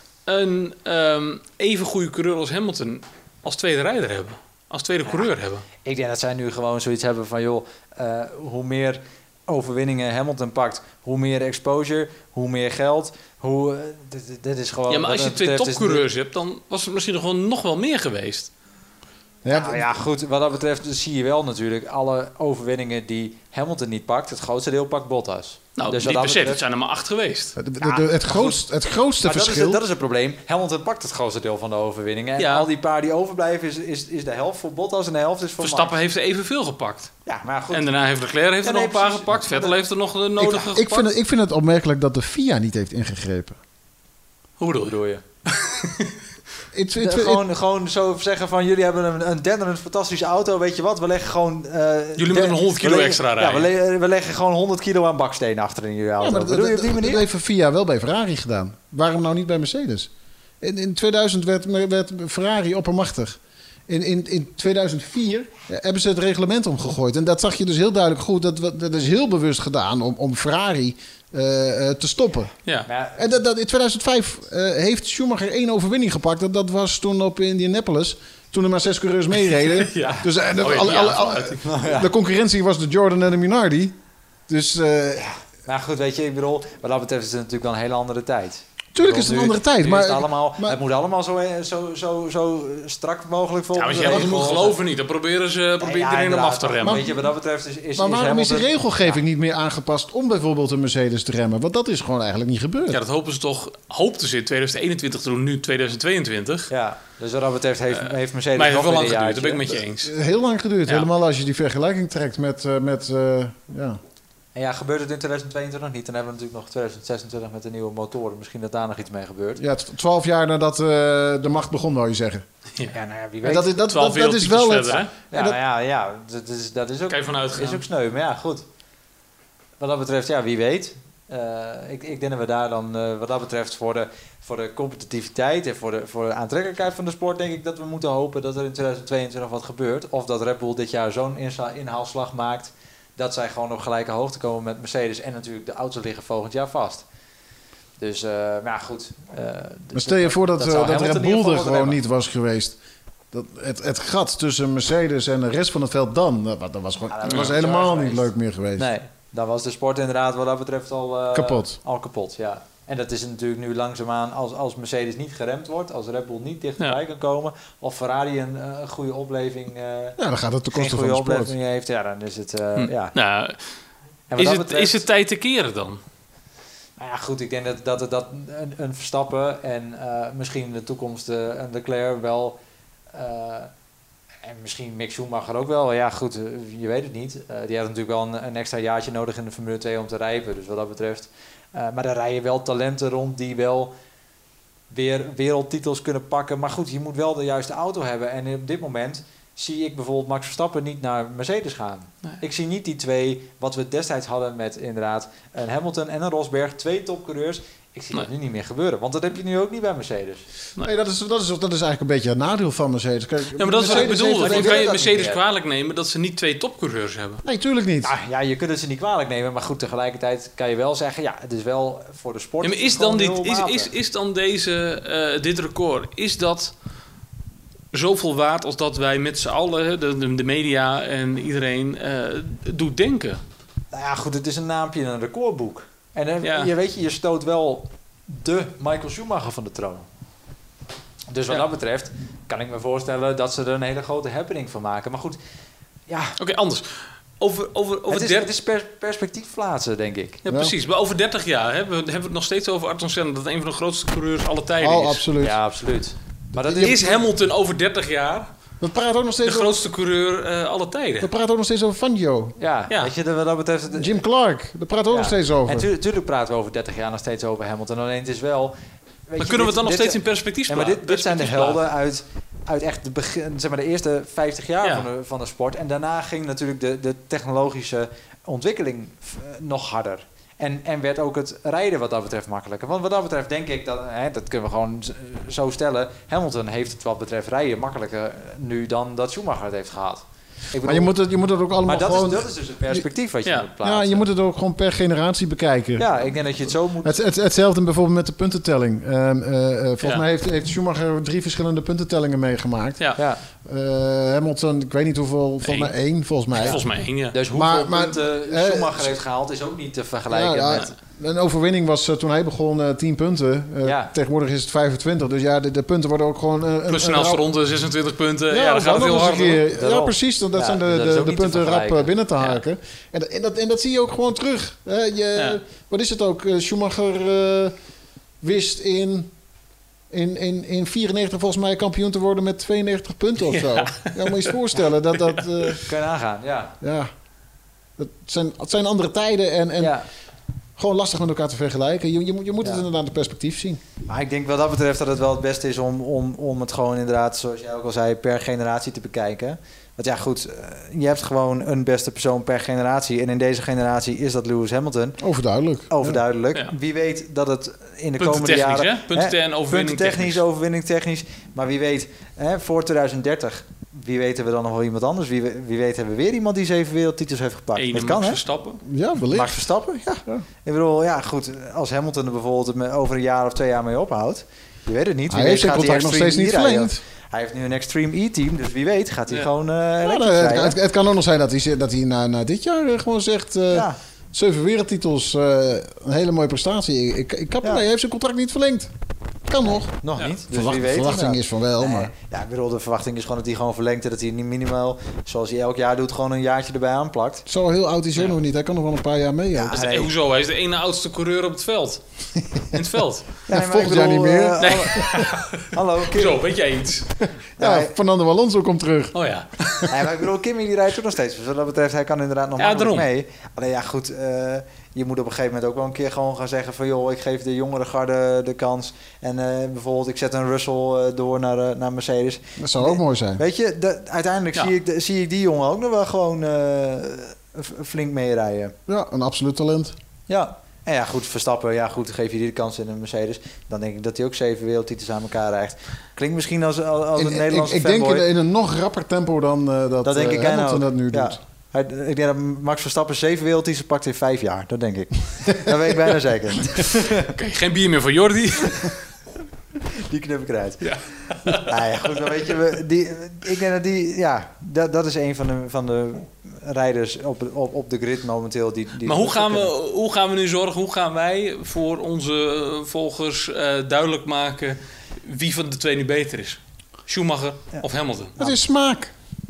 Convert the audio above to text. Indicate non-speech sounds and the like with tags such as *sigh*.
een ehm, even goede coureur als Hamilton als tweede rijder hebben? Als tweede coureur hebben? Ik denk dat zij nu gewoon zoiets hebben van, joh, eh, hoe meer overwinningen Hamilton pakt, hoe meer exposure, hoe meer geld. Hoe, eh, dit, is gewoon... Ja, maar als je twee topcoureurs hebt, dan was het misschien nog wel, nog wel meer geweest. Ja, Nou ja, goed. Wat dat betreft zie je wel natuurlijk alle overwinningen die Hamilton niet pakt. Het grootste deel pakt Bottas. Nou, Dus niet per se, het zijn er maar acht geweest. de- de- Ja, de- het, grootst, het grootste Maar dat is, verschil... dat is het probleem. Hamilton pakt het grootste deel van de overwinningen. En Ja. al die paar die overblijven is, is, is de helft voor Bottas en de helft is voor Verstappen Max. heeft er evenveel gepakt. Ja, maar goed. En daarna heeft Leclerc heeft Ja, er nog een paar precies. gepakt. Vettel heeft er nog de nodige ik, gepakt. ik, vind het, ik vind het opmerkelijk dat de FIA niet heeft ingegrepen. Hoe bedoel Hoe je? *laughs* De- het- het- gewoon, gewoon zo zeggen van jullie hebben een, een denderend fantastische auto. Weet je wat? We leggen gewoon. eh, Jullie moeten de- 100 kilo leggen- extra Ja, we, rijden. le- we leggen gewoon 100 kilo aan baksteen achter in jullie auto. Ja, maar dat, Bedoel je op die manier? dat heeft FIA wel bij Ferrari gedaan. Waarom nou niet bij Mercedes? In, in 2000 werd, werd Ferrari oppermachtig. In, in, in 2004 hebben ze het reglement omgegooid. En dat zag je dus heel duidelijk goed. Dat, dat is heel bewust gedaan om, om Ferrari eh, eh, te stoppen. Ja. En dat, dat, in 2005 eh, heeft Schumacher één overwinning gepakt. Dat, dat was toen op Indianapolis. Toen er maar zes coureurs meereden. *laughs* Ja. *laughs* Dus eh, de, Oh ja, alle- die alle- *laughs* aansluiting. alle- de concurrentie was de Jordan en de Minardi. Dus eh, maar goed, weet je, ik bedoel, wat dat betreft is het natuurlijk wel een hele andere tijd. Tuurlijk is het een andere tijd. Maar, het, allemaal, maar- het moet allemaal zo, eh, zo, zo, zo strak mogelijk Ja, je helemaal moet geloven niet, dan proberen ze probeert Nee, ja, iedereen inderdaad. af te Maar remmen. Weet je, wat dat betreft is, is maar is waarom is de regelgeving niet meer aangepast om bijvoorbeeld een Mercedes te remmen? Want dat is gewoon eigenlijk niet gebeurd. Ja, dat hopen ze toch, hoopten ze in 2021 te doen, nu 2022. Ja, dus wat dat betreft heeft, heeft Mercedes Maar het heeft nog wel lang geduurd, daar ben ik met je eens. Heel lang geduurd. Ja. Helemaal als je die vergelijking trekt met, eh, met eh, ja, En ja, gebeurt het in 2022 nog niet, dan hebben we natuurlijk nog 2026 met de nieuwe motoren. Misschien dat daar nog iets mee gebeurt. Ja, twaalf jaar nadat eh, de macht begon, wou je zeggen. Ja, nou ja, wie En weet. dat, is- dat, Twaalf dat, dat is wel het... verder, hè? ja, dat- nou ja, ja dat, is, dat is ook, je vanuit is ook sneu. Maar ja, goed. Wat dat betreft, ja, wie weet. Eh, ik, ik denk dat we daar dan, eh, wat dat betreft, voor de, voor de competitiviteit en voor de, voor de aantrekkelijkheid van de sport, denk ik dat we moeten hopen dat er in 2022 wat gebeurt. Of dat Red Bull dit jaar zo'n inhaalslag maakt dat zij gewoon op gelijke hoogte komen met Mercedes. En natuurlijk de auto's liggen volgend jaar vast. Dus, eh, maar ja, goed. eh, Maar stel je voor dat, eh, dat Hamilton Red Bull er gewoon hebben. niet was geweest. Dat, het, het gat tussen Mercedes en de rest van het veld dan, dat, dat was, gewoon, Ja, dat dat was helemaal niet leuk meer geweest. Nee, dan was de sport inderdaad wat dat betreft al... eh, Kapot. Al kapot, ja. En dat is natuurlijk nu langzaamaan, als, als Mercedes niet geremd wordt, als Red Bull niet dichterbij Ja. kan komen, of Ferrari een eh, goede opleving, eh Ja, dan gaat het ten geen koste van de sport. opleving heeft, ja, dan is het, eh, Hm. ja. Nou, is het, betreft- is het tijd te keren dan? Nou ja, goed, ik denk dat, dat, dat, dat een, een Verstappen en eh, misschien in de toekomst een Leclerc wel... eh, en misschien Mick Schumacher ook wel. Ja, goed, je weet het niet. Eh, die had natuurlijk wel een, een extra jaartje nodig in de Formule 2 om te rijpen. Dus wat dat betreft. Eh, maar daar rijden wel talenten rond die wel weer wereldtitels kunnen pakken. Maar goed, je moet wel de juiste auto hebben. En op dit moment zie ik bijvoorbeeld Max Verstappen niet naar Mercedes gaan. Nee. Ik zie niet die twee, wat we destijds hadden met inderdaad een Hamilton en een Rosberg, twee topcoureurs. Ik zie dat nu niet meer gebeuren, want dat heb je nu ook niet bij Mercedes. Nee, dat, is, dat, is, dat is eigenlijk een beetje het nadeel van Mercedes. Kijk, Ja, maar dat is wat ik bedoel. Dan kan je Mercedes kwalijk nemen dat ze niet twee topcoureurs hebben. Nee, tuurlijk niet. Nou, ja, je kunt het ze niet kwalijk nemen, maar goed, tegelijkertijd kan je wel zeggen, ja, het is wel voor de sport. Ja, maar is dan, dit, is, is, is dan deze, eh, dit record, is dat zoveel waard als dat wij met z'n allen, de, de, de media en iedereen, eh, doet denken? Nou ja, goed, het is een naampje in een recordboek. En eh, Ja. je weet je, je stoot wel de Michael Schumacher van de troon. Dus wat Ja. dat betreft kan ik me voorstellen dat ze er een hele grote happening van maken. Maar goed, ja, Oké, anders. Over, over, over het is, 30 het is pers- perspectief plaatsen, denk ik. Ja, Ja. precies. Maar over 30 jaar hè, we, hebben we het nog steeds over Ayrton Senna... dat een van de grootste coureurs aller tijden oh, is. absoluut. Ja, absoluut. Maar dat. Is Hamilton over 30 jaar We praten ook nog de steeds over, grootste coureur eh aller tijden? we praten ook nog steeds over Fangio. Ja, Ja. weet je, wat dat betreft... Jim Clark, daar praten we ook nog steeds over. En tu- tuurlijk praten we over 30 jaar nog steeds over Hamilton. Alleen het is wel... weet je, kunnen we het dan nog steeds in perspectief Ja, maar plaatsen. dit, dit zijn de helden uit, uit echt de, begin, zeg maar de eerste 50 jaar Ja. van, de, van de sport. En daarna ging natuurlijk de, de technologische ontwikkeling eh, nog harder. En, en werd ook het rijden wat dat betreft makkelijker. Want wat dat betreft denk ik, dat, hè, dat kunnen we gewoon zo stellen... Hamilton heeft het wat betreft rijden makkelijker nu dan dat Schumacher het heeft gehad. Bedoel, maar je moet, het, je moet het ook allemaal maar dat, gewoon... is, dat is dus het perspectief wat je Ja. moet plaatsen. ja, je moet het ook gewoon per generatie bekijken. Ja, ik denk dat je het zo moet... Het, het, hetzelfde bijvoorbeeld met de puntentelling. Ehm, eh, eh, volgens Ja. mij heeft, heeft Schumacher drie verschillende puntentellingen meegemaakt. Ja, Ja. Eh, Hamilton, ik weet niet hoeveel, volgens mij één, volgens mij. volgens mij één, ja. Dus hoeveel Maar- maar, punten Schumacher heeft gehaald is ook niet te vergelijken Ja, ja, met... Een overwinning was eh, toen hij begon eh 10 punten. Eh, Ja. Tegenwoordig is het 25. Dus ja, de, de punten worden ook gewoon... eh, een- Plus een snelste ronde, 26 punten. Ja, Ja, dan gaat het heel hard. keer. Ja, precies. Dat, dat Ja, zijn de, dat de, punten rap eh, binnen te haken. En, dat, en, dat, en dat zie je ook gewoon terug. Hè, je, Ja. Wat is het ook? Eh, Schumacher eh, wist in, in, in, in 94 volgens mij kampioen te worden met 92 punten of zo. Ja, moet je eens voorstellen. Dat, dat, eh, *laughs* Kan je nagaan, ja. ja, dat zijn, het zijn andere tijden en, en ja. Gewoon lastig met elkaar te vergelijken. Je, je, moet- je moet het Ja. inderdaad in perspectief zien. Maar ik denk wat dat betreft dat het wel het beste is om, om, om het gewoon inderdaad, zoals jij ook al zei, per generatie te bekijken. Want ja, goed, eh, je hebt gewoon een beste persoon per generatie. En in deze generatie is dat Lewis Hamilton. Overduidelijk. Overduidelijk. Ja. Wie weet dat het in de Punten komende jaren... hè? Punten en overwinning Punten technisch, technisch. overwinning technisch. Maar wie weet, hè, voor 2030, wie weten we dan nog wel iemand anders? Wie, wie weet hebben we weer iemand die zeven wereldtitels heeft gepakt. Ene dat kan, Max hè? Verstappen. Ja, wellicht. Max Verstappen, ja. Ja. Ik bedoel, ja, goed. Als Hamilton er bijvoorbeeld met- over een jaar of twee jaar mee ophoudt... Je weet het niet. Wie Hij heeft zijn gaat hij contract nog steeds niet verlengd. Hij heeft nu een Extreme E-team, dus wie weet gaat hij Ja. gewoon eh Ja, nou, het, het, het kan ook nog zijn dat hij, dat hij na, na dit jaar eh, gewoon zegt... eh, ja. Zeven wereldtitels, eh, een hele mooie prestatie. Ik, ik, ik kap Ja. ermee, hij heeft zijn contract niet verlengd. Kan nog. Nog Ja. niet. Dus Verwacht- wie weet verwachting is van wel, Nee, maar... Ja, ik bedoel, de verwachting is gewoon dat hij gewoon verlengt... en dat hij niet minimaal, zoals hij elk jaar doet... gewoon een jaartje erbij aanplakt. Zo heel oud is hij nog niet. Hij kan nog wel een paar jaar mee. Ja, nee. hoezo? Hij is de ene oudste coureur op het veld. In het veld. *laughs* Ja, volgend jaar niet meer. eh, Nee. Hallo, *laughs* Kim. Zo, weet jij iets? *laughs* Ja, Nee. Fernando Alonso komt terug. Oh ja. Ja, maar ik bedoel, Kimmy die rijdt ook nog steeds. Dus wat dat betreft, hij kan inderdaad nog Ja, mee. Alleen ja, goed, je moet op een gegeven moment ook wel een keer gewoon gaan zeggen van... joh, ik geef de jongere garde de kans. En eh, bijvoorbeeld, ik zet een Russell eh, door naar, eh, naar Mercedes. Dat zou ook mooi zijn. Weet je, de- uiteindelijk Ja. zie, ik, de- zie ik die jongen ook nog wel gewoon eh, flink meerijden. Ja, een absoluut talent. Ja. En ja, goed, Verstappen, ja goed, geef je die de kans in een Mercedes. Dan denk ik dat hij ook zeven wereldtitels aan elkaar rijgt. Klinkt misschien als, als als In- een ik, Nederlandse ik denk in, in een nog rapper tempo dan eh, dat, Dat denk eh, ik bijna Hamilton dat nu Ja. doet. Hij, ik denk dat Max Verstappen zeven wereldtitels pakt in vijf jaar. Dat denk ik. dat weet ik bijna *laughs* zeker. Oké, geen bier meer voor Jordi. Die knip ik eruit. Ja. Nou ja, goed, maar weet je, die, ik denk dat die, ja, dat, dat is een van de, van de rijders op, op, op de grid momenteel. Die, die Maar hoe gaan, kunnen. we, hoe gaan we nu zorgen, hoe gaan wij voor onze eh, volgers eh, duidelijk maken wie van de twee nu beter is? Schumacher Ja. of Hamilton? Het is smaak.